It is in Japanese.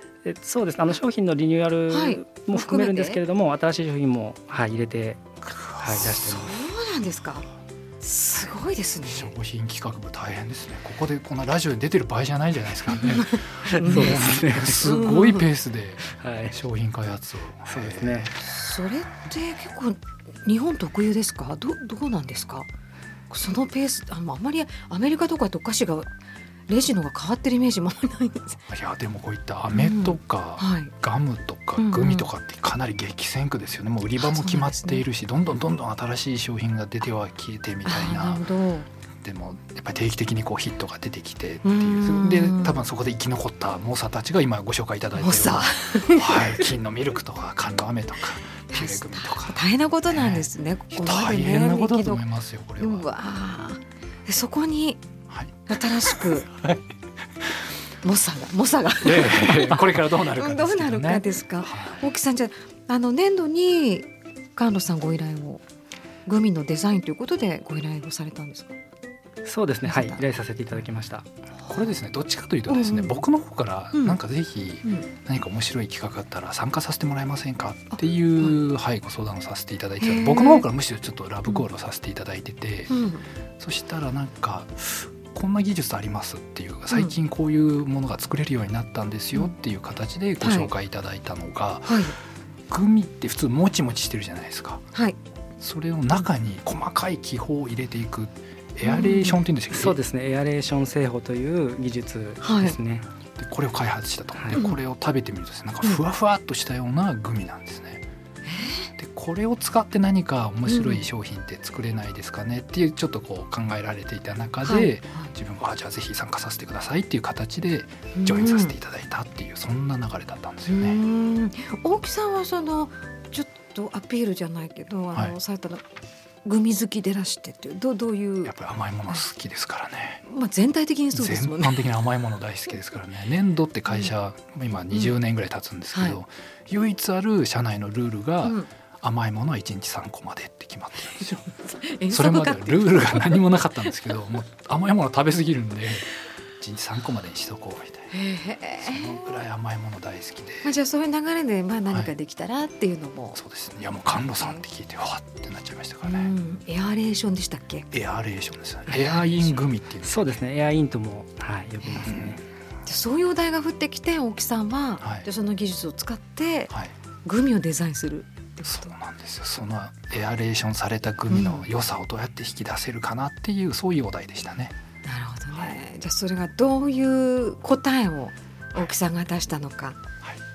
えそうですあの商品のリニューアはいルも含めるんですけれども、新しい商品も、はい、入れて、はい、出しておりますそうなんですか。すごいですね。商品企画部大変ですねここでこんなラジオに出てる場合じゃないじゃないですか ねうんそ うですねすごいペースで はい商品開発をそうですねそれって結構日本特有ですか。どどうなんですか。そのペースあまああんまりアメリカとかとお菓子がレジのが変わってるイメージもあんまりないです。いやでもこういった飴とか、はい。ガムとかうんうんグミとかってかなり激戦区ですよね、もう売り場も決まっているし、どんどんどんどん新しい商品が出ては消えてみたあいあななるほど。でもやっぱり定期的にこうヒットが出てきてってういうんで多分そこで生き残った猛者たちが今ご紹介いただいてもうさる、はい、金のミルクとか缶の飴とかピュレグミとか大変なことなんですね。ここま大でね変なことだと思いますよこれうは。わーでそこにはい新しく、モサがモサがで これからどうなるかどでうすけなどるかね。ですか。はい大木さんじゃああの年度に菅野さんご依頼をグミのデザインということでご依頼をされたんですかそうですねはい依頼させていただきましたこれですねどっちかというとですね、うん僕の方からうんなんかぜひうん何か面白い企画あったら参加させてもらえませんかっていう、はい、ご相談をさせていただいてたへー僕の方からむしろちょっとラブコールをさせていただいてて、うんそしたらなんか「こんな技術あります」っていう最近こういうものが作れるようになったんですよっていう形でご紹介いただいたのが、はいグミって普通もちもちしてるじゃないですかはいそれの中に細かい気泡を入れていくエアレーションっていうんですけど、そうですねエアレーション製法という技術ですね、でこれを開発したと、はいでこれを食べてみるとですねなんかふわふわっとしたようなグミなんですね。でこれを使って何か面白い商品って作れないですかねっていうちょっとこう考えられていた中で、はい自分があじゃあぜひ参加させてくださいっていう形でうんジョインさせていただいたっていう、そんな流れだったんですようね。ん大木さんはそのちょっとアピールじゃないけどあの、はいされたのグミ好きでらしてっていうどどういうやっぱり甘いもの好きですからねまあ全体的にそうで全すもんね。般的に甘いもの大好きですからね粘土って会社、今20年ぐらい経つんですけど、は唯一ある社内のルールが、うん甘いものは1日3個までって決まってるんですよ遠それ足まかでってルールが何もなかったんですけどもう甘いもの食べ過ぎるんで1日3個までにしとこうみたいなへそのえぐらい甘いもの大好きでまあじゃあそういう流れでまあ何かできたらっていうのも、そうですねいやもう甘露さんって聞いてわーってなっちゃいましたかうらね、ん、エアレーションでしたっけエアレーションですよねエアイングミっていうんそうですねエアインとも、はい、呼びますね、じゃあそういうお題が降ってきて大木さんは、はいじゃあその技術を使ってはいグミをデザインするってこそうとなんですよそのエアレーションされたグミの良さをどうやって引き出せるかなっていうそういうお題でしたねなるほどね、はじゃあそれがどういう答えを大木さんが出したのか、はい